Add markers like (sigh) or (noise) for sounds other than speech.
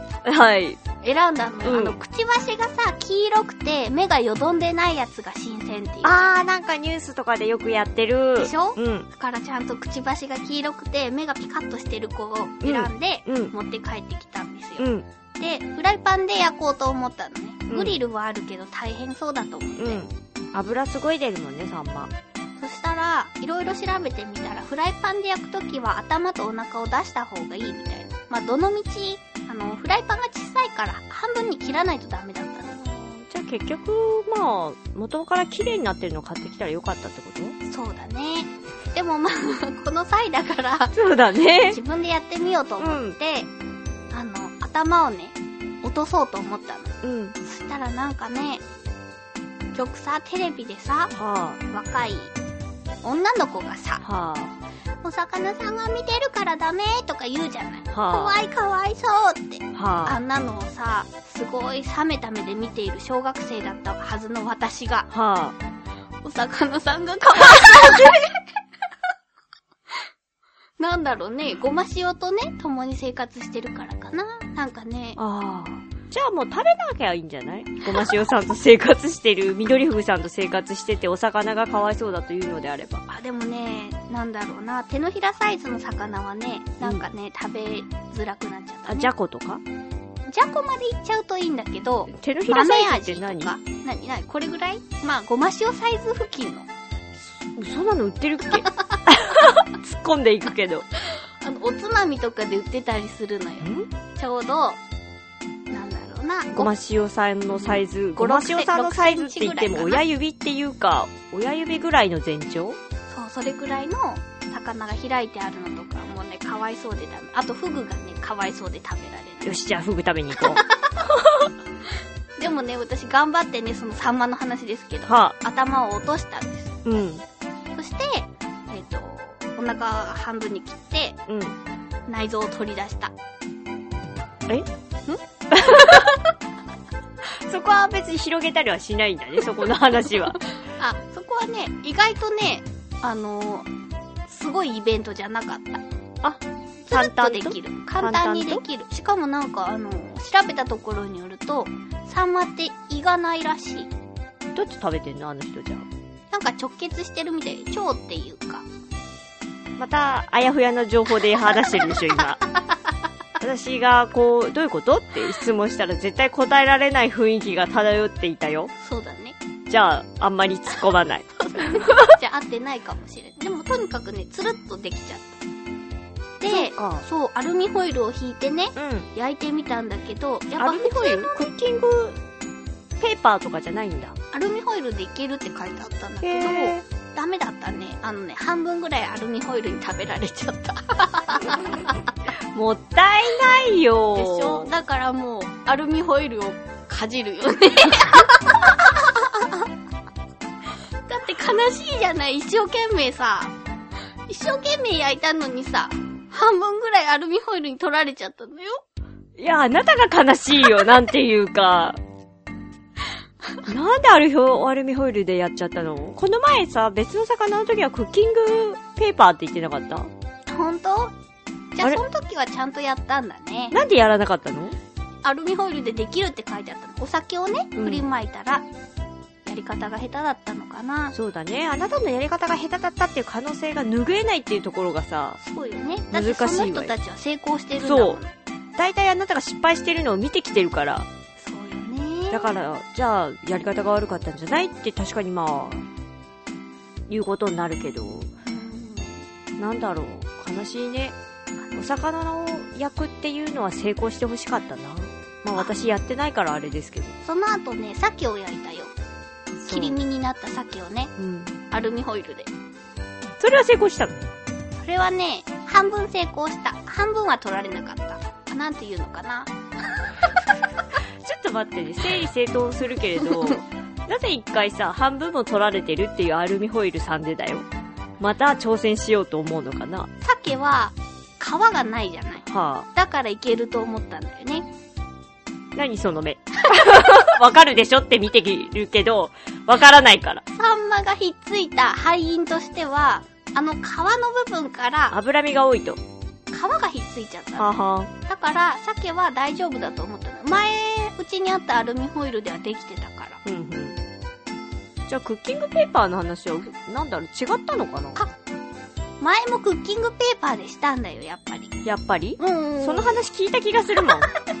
はい。選んだのよ。うんあの、くちばしがさ、黄色くて、目がよどんでないやつが新鮮っていう。あー、なんかニュースとかでよくやってる。でしょうん。だからちゃんとくちばしが黄色くて、目がピカッとしてる子を選んで、うん。持って帰ってきたんですよ。うん。で、フライパンで焼こうと思ったのね。うんグリルはあるけど大変そうだと思って。うん。油すごい出るもんね、サンマ。そしたら、いろいろ調べてみたら、フライパンで焼くときは頭とお腹を出した方がいいみたいな。まあ、どのみち、あの、フライパンが小さいから半分に切らないとダメだったの。じゃあ結局、まあ、元から綺麗になってるの買ってきたらよかったってことそうだね。でもまあ、 (laughs) この際だから、そうだね。自分でやってみようと思って、あの、頭をね、落とそうと思ったの。うん。はそしたらなんかね、よくさ、テレビでさ、あ、若い女の子がさ、はお魚さんが見てるからダメとか言うじゃない。あ、かはわいかわいそうって。あ、はああ、んなのをさ、すごい冷めた目で見ている小学生だったはずの私が、はあ。お魚さんがかわいそうで。 (laughs) なんだろうね、ごま塩とね、共に生活してるからかな。なんかね、ああ。じゃあもう食べなきゃいいんじゃないごま塩さんと生活してる、緑ふぐさんと生活してて、お魚がかわいそうだというのであれば。あでもね、なんだろうな、手のひらサイズの魚はね、なんかね、食べづらくなっちゃった、あ、ね。じゃことかじゃこまでいっちゃうといいんだけど、手のひら豆サイ味ズとってか何。何何これぐらいまあ、ごま塩サイズ付近の。そんなの売ってるっけ突っ込んでいくけど。あの、おつまみとかで売ってたりするのよ。ちょうど、なんだろうな。ごま塩さんのサイズ、ごごま塩さんのサイズって言っても6 6親指っていうか、親指ぐらいの全長そう、それぐらいの魚が開いてあるのとか、もうね、かわいそうでダメ。あと、フグがね、かわいそうで食べられなよい。し、じゃあフグ食べに行こでもね、私頑張ってね、そのサンマの話ですけど、う。はあ、頭を落としたんです。うん、そして、えっ、と、お腹半分に切って、うん。内臓を取り出した。そこは別に広げたりはしないんだね、そこの話は。あ、そこはね、意外とね、あのーすごいイベントじゃなかった。あ、つるっと簡単でときる。簡単にできる。しかもなんか、あのー調べたところによると、サンマって胃がないらしい。 (laughs) どっち食べてんのあの人じゃん。なんか直結してるみたいで、腸っていうか。また、あやふやの情報で話してるでしょ、今。私が、こう、どういうことって質問したら絶対答えられない雰囲気が漂っていたよ。そうだ (laughs) ね。じゃあ、あんまり突っ込まない。じゃあ合ってないかもしれない。でもとにかくね、つるっとできちゃった。で、そうかそうアルミホイルを引いてね、うん。焼いてみたんだけど、やっぱアルミホイルクッキングペーパーとかじゃないんだ。アルミホイルでいけるって書いてあったんだけど、ダメだったね。あのね、半分ぐらいアルミホイルに食べられちゃった。でもったいないよしょだからもう、アルミホイルをかじる (laughs) よね。だって悲しいじゃない一生懸命さ、一生懸命焼いたのにさ、半分ぐらいアルミホイルに取られちゃったのよ。いや、あなたが悲しいよ、なんていう (laughs) か。なんでアルフアルミホイルでやっちゃったのこの前さ、別の魚の時はクッキングペーパーって言ってなかったほんとじゃああれその時はちゃんとやったんだね。なんでやらなかったのアルミホイルでできるって書いてあったの。お酒をね、うん振りまいたら、やり方が下手だったのかな。そうだね。あなたのやり方が下手だったっていう可能性が拭えないっていうところがさ、そうよね。だってそ難しいのわ人よたちは成功してるんだもん。そう大体あなたが失敗してるのを見てきてるから。そうよね。だから、じゃあ、やり方が悪かったんじゃないって確かにまあ、いうことになるけど、うんなんだろう、悲しいね。お魚を焼くっていうのは成功してほしかったな。まあ私やってないからあれですけど。その後ね、鮭を焼いたよ。そ切うり身になった鮭をね、うん。アルミホイルで。それは成功したのそれはね、半分成功した。半分は取られなかった。なんていうのかな。ちょっと待ってね、整理整頓するけれど、なぜ一回さ、半分も取られてるっていうアルミホイルさんでだよ。また挑戦しようと思うのかな鮭は、皮がないじゃない。はだからいけると思ったんだよね。あ、何そ (laughs) の目。わかるでしょって見てるけど、わからないから。サンマがひっついた敗因としては、あの皮の部分から、脂身が多いと。皮がひっついちゃったの。ははだから、鮭は大丈夫だと思ったの。前、うちにあったアルミホイルではできてたから。うんうん。じゃあ、クッキングペーパーの話は、なんだろう、違ったのかなか前もクッキングペーパーでしたんだよ、やっぱり。やっぱりうん、その話聞いた気がする (laughs) もん。